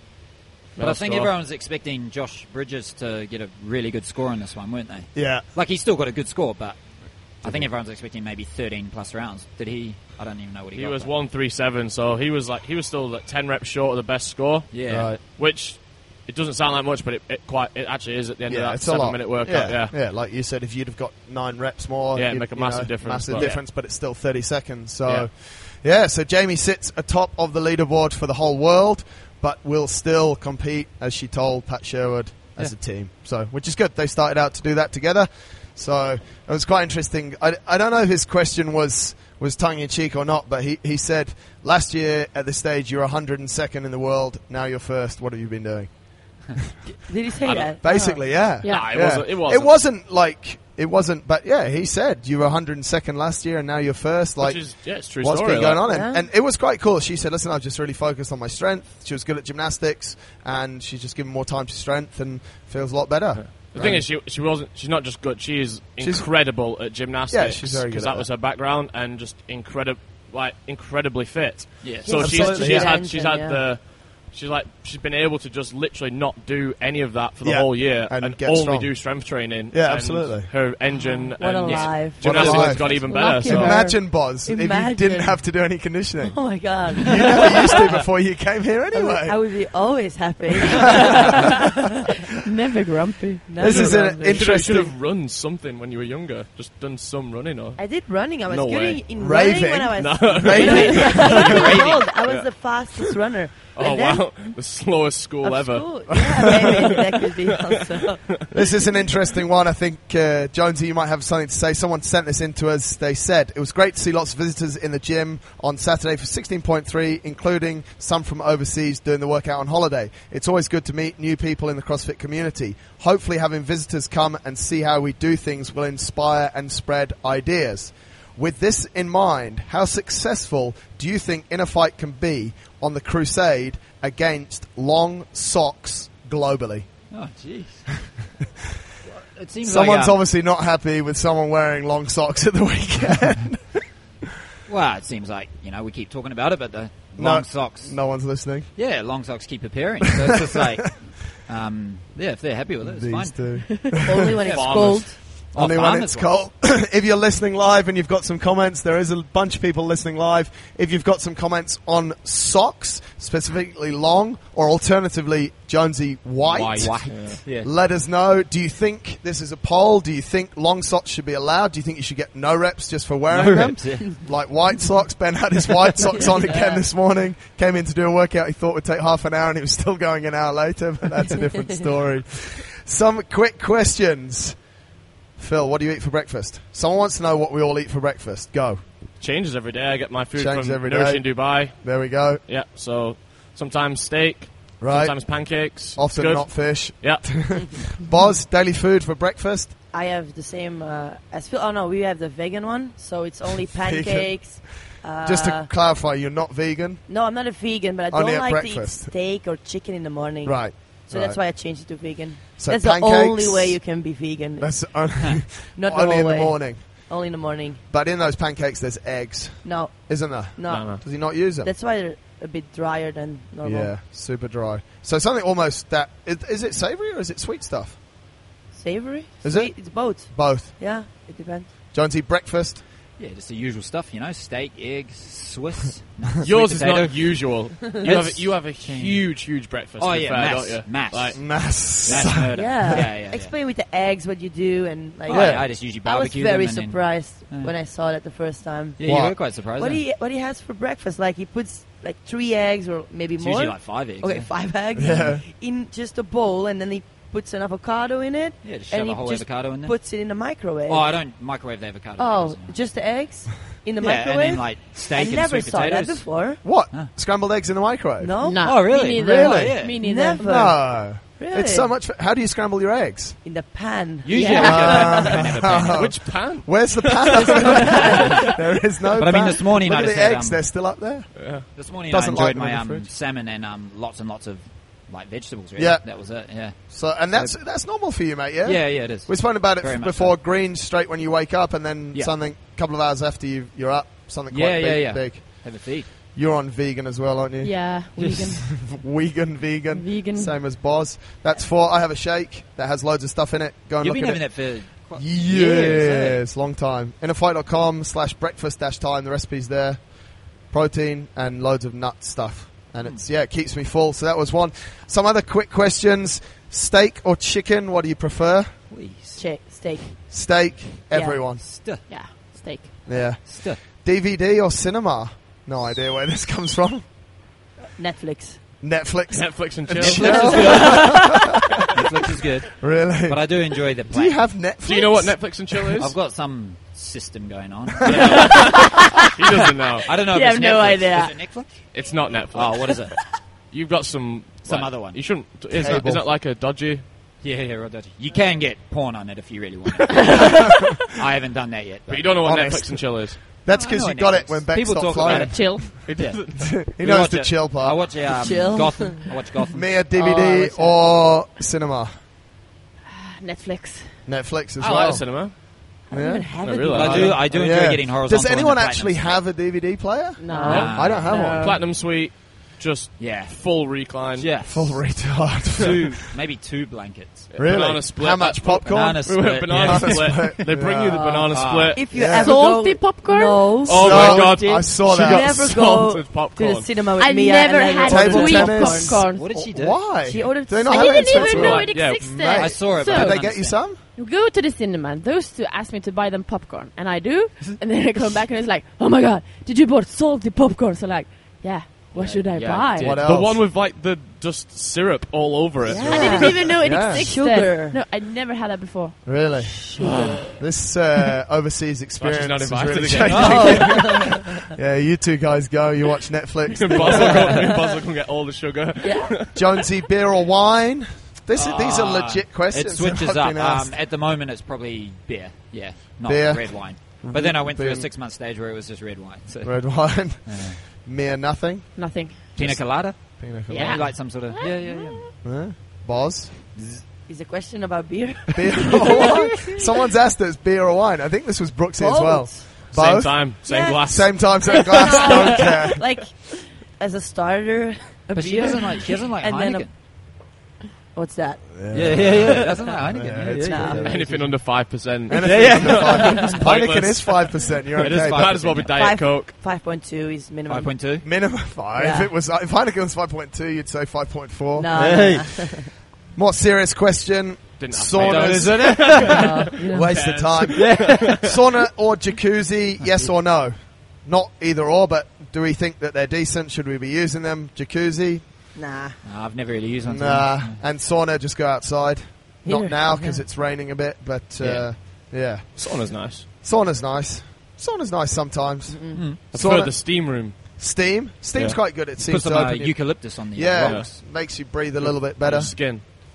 But male I think score. everyone's expecting Josh Bridges to get a really good score in this one, weren't they? Yeah, Like he's still got a good score, but I think everyone's expecting maybe 13 plus rounds. Did he? I don't even know what he, He got, was but- one three seven, so he was like he was still like ten reps short of the best score, Yeah. Right. which It doesn't sound like much, but it, it quite it actually is at the end yeah, of that it's a lot. seven minute workout. Yeah. yeah, like you said, if you'd have got nine reps more, Yeah, it'd you'd- make a you massive know, difference, Massive but- difference, but it's still thirty seconds. So, yeah. Yeah. so Jamie sits atop of the leaderboard for the whole world, but will still compete as she told Pat Sherwood as Yeah. a team. So, which is good. They started out to do that together. So it was quite interesting. I, I don't know if his question was was tongue in cheek or not, but he, he said last year at this stage you were 102nd in the world. Now you're first. What have you been doing? Did he say I don't- that? Basically, Ah. yeah. Yeah. Nah, it Yeah. wasn't. It wasn't. like it wasn't. But yeah, he said you were 102nd last year, and now you're first. Like, Which is, yeah, it's a true what's story. been going like. on? And, Yeah. and it was quite cool. She said, "Listen, I've just really focused on my strength. She was good at gymnastics, and she's just given more time to strength and feels a lot better." The thing is, she she wasn't. She's not just good. She is She's- incredible at gymnastics. Yeah, she's very good Because at that was that. her background, and just incredible, like incredibly fit. Yes. So Yeah, she's absolutely, she's yeah. had she's had Yeah. the. She's like she's been able to just literally not do any of that for the Yeah. whole year And and, get only strong. do strength training. Yeah, and absolutely. Her engine What a and life. What a life. gymnastics got even better. Lucky So her. Imagine, Boz, if you Imagine. didn't have to do any conditioning. Oh my god. You never used to before you came here, I would, I anyway. would be always happy. Never grumpy. No, This is no, an no. you should, interesting. have run something when you were younger. Just done some running or I did running. I was No good way. in Raving? running when I was. No. when I was Raving. eight years old. I was Yeah. the fastest runner. oh And then wow, the slowest school of ever. school- Yeah, maybe that could be also. This is an interesting one. I think, uh, Jonesy, you might have something to say. Someone sent this in to us. They said, It was great to see lots of visitors in the gym on Saturday for 16.3, including some from overseas doing the workout on holiday. It's always good to meet new people in the CrossFit community. Hopefully, having visitors come and see how we do things will inspire and spread ideas. With this in mind, how successful do you think Inner Fight can be on the crusade against long socks globally? Oh, jeez. it seems Someone's like, um, obviously not happy with someone wearing long socks at the weekend. Well, it seems like you know we keep talking about it, but the No. long socks. no one's listening. Yeah, long socks keep appearing. So it's just like, um, yeah, if they're happy with it, it's fine. These two. Only when it's Farmers. cold. Oh, Only when farmers it's one. cold. if you're listening live and you've got some comments, there is a bunch of people listening live. If you've got some comments on socks, specifically long, or alternatively, Jonesy White. Yeah. Let us know. Do you think this is a poll? Do you think long socks should be allowed? Do you think you should get no reps just for wearing No them? reps, yeah. Like white socks. Ben had his white socks on again Yeah. this morning. Came in to do a workout he thought would take half an hour and he was still going an hour later, but that's a different story. Some quick questions. Phil, what do you eat for breakfast? Someone wants to know what we all eat for breakfast. Go. Changes every day. I get my food Changes from every Nourishing day. Dubai. There we go. Yeah, so sometimes steak, Right. sometimes pancakes. Often It's good. not fish. Yeah, Boz, daily food for breakfast? I have the same uh, as Phil. Oh no, we have the vegan one, so it's only Vegan. pancakes. Uh, Just to clarify, you're not vegan. no, I'm not a vegan, but I Only don't at like breakfast. to eat steak or chicken in the morning. Right. So right. that's why I changed it to vegan. So that's pancakes, the only way you can be vegan. That's only, not the only whole in the way. morning. Only in the morning. But in those pancakes, there's eggs, No, isn't there? no. No, no. Does he not use them? That's why they're a bit drier than normal. yeah, super dry. So something almost that is, is it savory or is it sweet stuff? Savory? Is Sweet, it? It's both. Both. Yeah, it depends. Jonesy breakfast. Yeah, just the usual stuff, you know, steak, eggs, Swiss. yours is potato. not usual. You have a, you have a huge, huge breakfast. Oh to be yeah, fair, mass, don't you? mass. Like, Mass. That's murder. Yeah. yeah, yeah. Explain with the eggs what you do and like. Oh, Yeah. yeah, I just usually I was barbecue very them and surprised Yeah. when I saw that the first time. Then, yeah, What? you were quite surprised. What eh? he what he has for breakfast? Like he puts like three eggs or maybe It's more. usually like five eggs. okay, yeah. five eggs Yeah. in just a bowl, and then he puts an avocado in it. Yeah, just and shove he a whole just avocado in there. puts it in the microwave. oh, I don't microwave the avocado. Oh, yeah. just the eggs in the yeah, microwave. and then like I steak and never sweet saw potatoes. that before. What? Huh. Scrambled eggs in the microwave? No, Nah, Oh, really? Me neither. Really? Yeah. Me neither. never. No. Really? It's so much. Fa- How do you scramble your eggs? in the pan. Usually, Yeah. I go- I never pan out. which pan? Where's the pan? there is no. But I mean, pan. this morning Look I at just the had, eggs. um, They're still up there. This morning I Doesn't like enjoyed them in my the um, fridge. salmon and um, lots and lots of like vegetables. Really. Yeah. that was it. Yeah, So, and that's that's normal for you, mate. Yeah. yeah, yeah. It is. We spoke about it Very f- much before. Green straight when you wake up, and then Yeah. something a couple of hours after you you're up. Something quite Yeah, big, yeah, yeah. big. Have a feed. You're on vegan as well, aren't you? Yeah, vegan. Vegan, vegan, Vegan. Same as Boz. That's four. I have a shake that has loads of stuff in it. Go and You've look been at having it. that for quite years, eh? Yes, long time. Innerfight.com slash breakfast dash time. The recipe's there. Protein and loads of nut stuff. and it's yeah, it keeps me full. So that was one. Some other quick questions: steak or chicken? What do you prefer? Please. Che- steak. Steak. Yeah. Everyone. Stuh. Yeah, steak. Yeah. Stuh. DVD or cinema? No idea where this comes from. Netflix. Netflix. Netflix and And chill. chill. Netflix is good. Netflix is good. Really? But I do enjoy the Do plan. you have Netflix? Do you know what Netflix and chill is? I've got some system going on. he doesn't know. I don't know. You if it's have no Netflix. idea. Is it Netflix? It's not Netflix. Oh, what is it? You've got some Some like- other one. You shouldn't. Is that, Cable. is that like a dodgy? Yeah, yeah, real dodgy. You can get porn on it if you really want. it. I haven't done that yet. But you don't know what Honest. Netflix and chill is. That's Oh, I because know you what got Netflix. it when Beck People stopped talk about flying. it. Chill. Yeah. He We knows watch the it. chill part. I watch um, Chill. Gotham. I watch Gotham. Mere Oh, I DVD see. or cinema? Netflix. Netflix as Oh. I well. like cinema. I don't Yeah. even have No, a really? But I do. I do enjoy Yeah. getting horizontal. Does anyone and the actually platinum. have a DVD player? No. Nah. I don't have No. one. Platinum suite, just Yeah. full recline. Yeah. Full retard. Two, maybe two blankets. really? Banana split. How much popcorn? Banana We went split. banana yeah. split. They bring you the banana Ah. split. If you Yeah. ever Salty go, popcorn? No. Oh So- my god! I saw she that. Got Never go salted to popcorn. the cinema with I Mia never and had then Table sweet tennis. popcorn. What did she do? Why? She ordered Do they not I I have didn't expensive even ones? know one. it Yeah, existed. mate. I saw it, but So- Did I they don't get you understand. some? You go to the cinema. Those two ask me to buy them popcorn, and I do. And then I come back and it's like, oh my god, did you bought salty popcorn? So like, yeah, what should I Yeah, buy? did. What The else? one with like the just syrup all over it. I Yeah. didn't even know it Yeah. existed. Sugar. No, I never had that before. Really? this uh, overseas experience not is invited really again. changing. yeah, you two guys go. You watch Netflix. Basil can, Basil can get all the sugar. Jonesy, beer or wine? This is, these are Ah, legit questions. It switches up. Fucking ass. Um, at the moment, it's probably beer. Yeah, not Beer. red wine. But then I went through a Beer. six month stage where it was just red wine. So Red wine. Mere nothing. Nothing. pina colada. Pina colada. Yeah. Maybe like some sort of yeah, yeah, yeah. Huh? Boz? Is a question about beer? Beer or wine? Someone's asked us beer or wine. I think this was Brooksy as well. Both. Both? Same time, same Yeah. glass. Same time, same glass. Don't care. like, as a starter, a beer. But she doesn't like she doesn't like And then a- Heineken. What's that? yeah, yeah, yeah. Doesn't like Heineken. Yeah, Yeah, it's yeah, good. yeah. Anything under five percent. Anything under five- Heineken is 5%. You're It is okay. five. Might as well be Diet Five- Coke. 5.2 is minimum. Five point two. but Minimum 5. If Yeah. it was uh, if Heineken was 5.2, you'd say 5.4. No, More serious question. Didn't have Saunas. McDonald's. it? no, no. Waste of time. Sauna or jacuzzi, yes or no? Not either or, but do we think that they're decent? Should we be using them? Jacuzzi? nah. Nah, I've never really used one. Nah. And sauna, just go outside. Not Yeah. now because it's raining a bit, but uh, yeah. Sauna's nice. Sauna's nice. Sauna's nice sometimes. I Sauna- prefer the steam room. Steam. Steam's Yeah. quite good. It Put seems some to uh, open you- eucalyptus on the uh, Yeah, rocks. makes you breathe a little bit better. Skin.